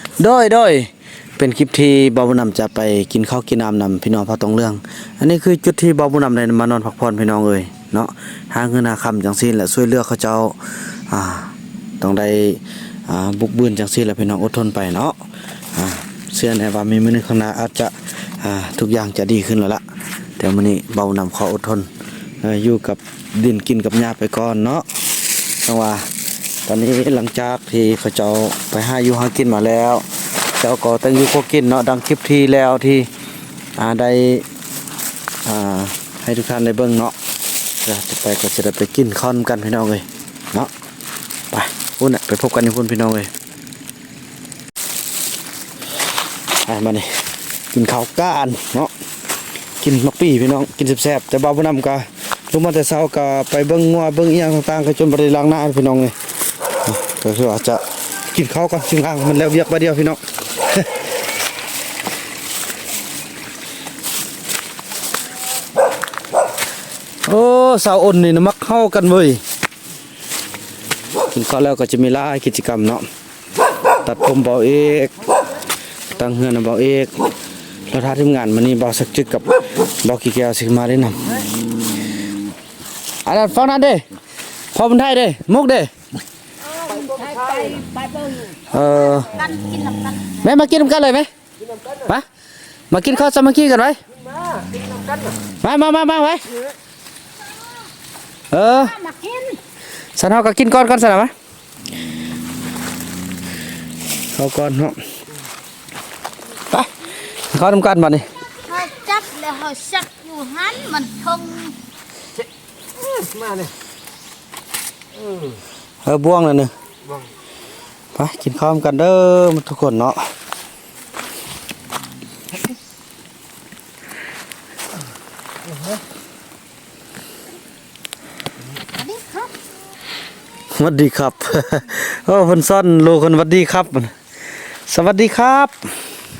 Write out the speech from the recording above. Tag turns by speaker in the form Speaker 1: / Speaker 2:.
Speaker 1: โดยโดยเป็นคลิปที่บาบุนำจะไปกินข้าวกินน้ำนำพี่น้องพาตรงเรื่อง อันนี้คือจุดที่บาบุนำได้มานอนพักผ่อนพี่น้องเอ้ยเนาะหาเงินหาคำจังซี่และช่วยเลือกเขาเจ้าอ่าต้องได้อ่าบุกบืนจังซี่และพี่น้องอดทนไปเนาะอ่าเชื่อแน่ว่ามีมือหนึงข้างหน้าอาจจะอ่าทุกอย่างจะดีขึ้นแล้วละแต่มื้อนี้เบานำขออดทนออยู่กับดินกินกับหญ้าไปก่อนเนาะเพราว่า ตอนนี้หลังจากที่เขาเจ้าไปหาอยู่หากินมาแล้ว เจ้าก็ตั้งอยู่ก็กินเนาะดังคลิปที่แล้วที่อาได้อ่าให้ทุกท่านได้เบิ่งเนาะจะไปก็จะได้ไปกินข้าวนกันพี่น้องเลยเนาะไปพุ่นน่ะไปพบกันที่พุ่นพี่น้องเลยไปมาเนี่กินข้าวก้านเนาะกินมักปีพี่น้องกินแซ่บๆแต่บ่าวบ่นำกะลงมาแต่เช้าก็ไปเบิ่งงัวเบิ่งอีหยังต่างๆก็จนบ่ได้ล้างหน้าพี่น้องเลย ก็คือว่าจจะกินข้าวก่อนจึงล้างมันแล้วเวียกบ่เดียวพี่น้องโอ้สาวอ่นนี่นะมักเข้ากันเว้ยกินข้าวแล้วก็จะมีหลายกิจกรรมเนาะตัดผมเบาเอกตั้งเฮือนเบาเอกแล้วท้าทีมงานมานี่เบาสักจึกกับเบาขี้แก้วสิมาได้นำอันนั้นฟังนั้นเด้พอมันไทยเด้มุกเด้ เออแม่มากินน้ำกันเลยไหมมามากินข้าวสามัคคีกันไว้มามามามาไว้เออ
Speaker 2: มากิน
Speaker 1: สันเฮาก็กินก่อนก่อนสันเอาไหมเข้าก่อนเนาะไปเข้าทำกันบัดนี้
Speaker 2: เขาจับแล้วเขาสักอยู่หันมันคง
Speaker 3: มาเลย
Speaker 1: เออบ่วงนั่นนึง ไปกินข้าวทำกันเด้อทุกคนเนาะ
Speaker 2: อันนี้ครับ
Speaker 1: สวัสดีครับโอ้เพิ่นซ่อนโลคนสวัสดีครับ สวัสดีครับ